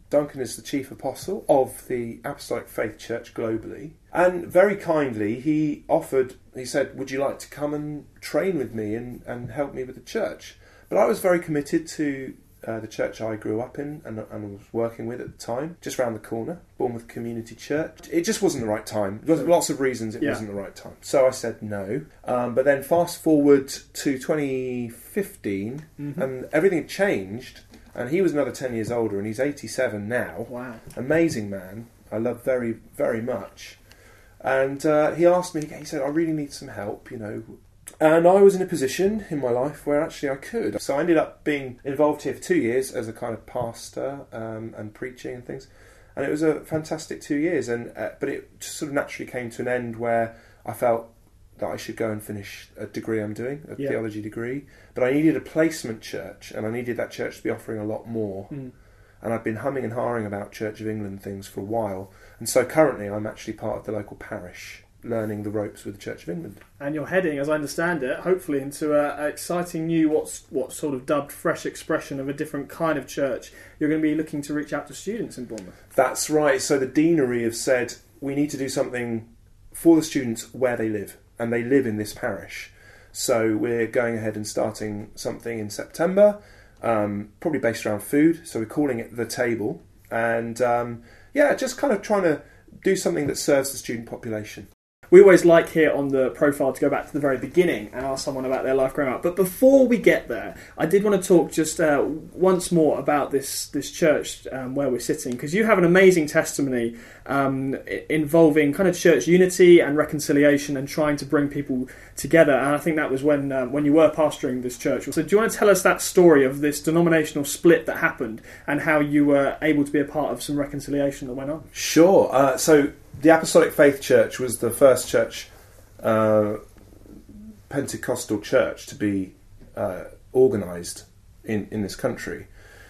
Duncan is the chief apostle of the Apostolic Faith Church globally. And very kindly, he offered, he said, Would you like to come and train with me and, and help me with the church? But I was very committed to uh, the church I grew up in and, and was working with at the time, just round the corner, Bournemouth Community Church. It just wasn't the right time. There was lots of reasons it Yeah. wasn't the right time. So I said no. Um, but then fast forward to 2015, Mm-hmm. and everything had changed. And he was another 10 years older, and he's 87 now Wow. amazing man. I love very, very much. And uh, he asked me, he said, I really need some help, you know. And I was in a position in my life where actually I could. So I ended up being involved here for two years as a kind of pastor um, and preaching and things. And it was a fantastic two years. And uh, But it just sort of naturally came to an end where I felt that I should go and finish a degree I'm doing, a Yeah. theology degree. But I needed a placement church, and I needed that church to be offering a lot more Mm. and I've been humming and hawing about Church of England things for a while. And so currently I'm actually part of the local parish, learning the ropes with the Church of England. And you're heading, as I understand it, hopefully into an exciting new, what's what's sort of dubbed fresh expression of a different kind of church. You're going to be looking to reach out to students in Bournemouth. That's right. So the deanery have said we need to do something for the students where they live, and they live in this parish. So we're going ahead and starting something in September, um, probably based around food. So we're calling it the table, and um, yeah, just kind of trying to do something that serves the student population. We always like here on the profile to go back to the very beginning and ask someone about their life growing up. But before we get there, I did want to talk just uh, once more about this this church um, where we're sitting because you have an amazing testimony um, involving kind of church unity and reconciliation and trying to bring people together. And I think that was when um, when you were pastoring this church. So do you want to tell us that story of this denominational split that happened and how you were able to be a part of some reconciliation that went on? Sure. Uh, so the Apostolic Faith Church was the first church, uh, Pentecostal church, to be uh, organised in, in this country.